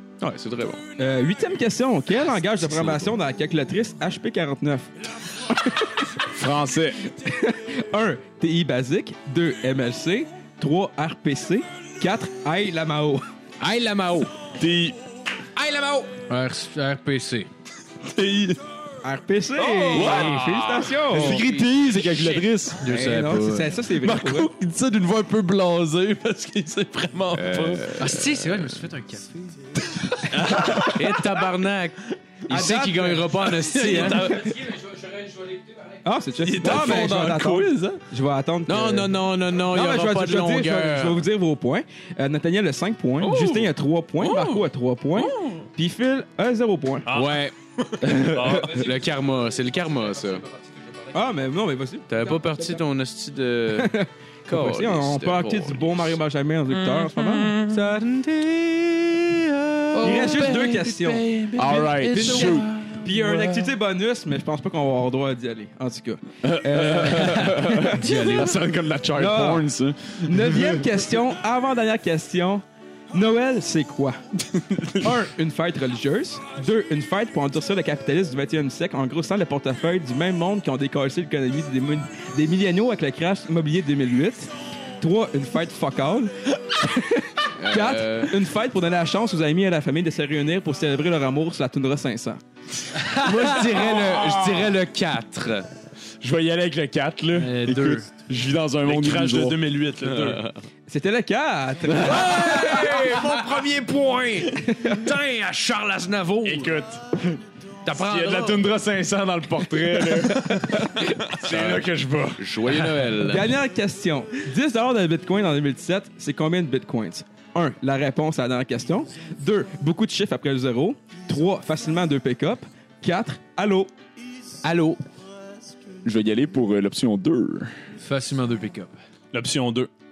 Ouais, c'est très bon. Euh, huitième question. Quel langage de programmation dans la calculatrice HP49? Français. 1. TI basique. 2. MLC. 3. RPC. 4. AI Lamao. Aïe, la Mao! T'es. Aïe, la Mao! R- RPC. Oh, RPC! Ouais, Félicitations! Écrit c'est calculatrice. Je Eh sais non, pas. c'est- ça, ça, c'est vrai. pour vrai. Oh, Marco, il dit ça d'une voix un peu blasée parce qu'il sait vraiment Euh. pas. Ah, si, c'est vrai, je me suis fait un café. Et Eh, tabarnak! Il À sait date, qu'il gagnera pas en esti, hein? Ah, c'est ça. Il est à Non, mais fond je vais dans le attendre. quiz, hein? Je vais attendre. que- Non, non, non, non, non, Non, il n'y mais je aura vais, pas je de vais dire- je vais- je vais longueur. Oh! vous dire vos points. Euh, Nathaniel a 5 points. Justin a 3 points. Marco a 3 points. Puis Phil a 0 points. Ah, Ouais. Le karma, c'est le karma, ça. Ah, mais non, mais vas-y. T'avais pas parti ton hostie de. Vas-y, on, on peut acter du bon Mario Benjamin en lecteur en ce moment. Mm-hmm. Il reste juste Oh, ben, deux questions. All right, shoot. Puis il y a une activité bonus, mais je pense pas qu'on va avoir droit d'y aller. En tout cas. Euh, Ça sonne comme de la child Non. porn, ça. neuvième question, avant-dernière question. Noël, c'est quoi? 1. Une fête religieuse. 2. Une fête pour endurcir le capitalisme du 21e siècle en grossissant le portefeuille du même monde qui ont décaissé l'économie des, mon- des milléniaux avec le crash immobilier de 2008. 3. Une fête focale. 4. Une fête pour donner la chance aux amis et à la famille de se réunir pour célébrer leur amour sur la toundra 500. Moi, je dirais le, je dirais le 4. Je vais y aller avec le 4, là. Euh, Écoute, deux. je vis dans un monde Le crash de illusoire. 2008, le deux. C'était le 4! mon premier point! Putain, à Charles Aznavour! Écoute, T'apprends. il y a de la là. Tundra 500 dans le portrait, là. c'est là que je vais. Joyeux Noël. Dernière question. 10 de Bitcoin en 2017, c'est combien de Bitcoins? 1. La réponse à la dernière question. 2. Beaucoup de chiffres après le zéro. 3. Facilement deux pick-up. 4. Allô. Allô? Je vais y aller pour euh, l'option 2. Facilement deux pick-up. L'option 2.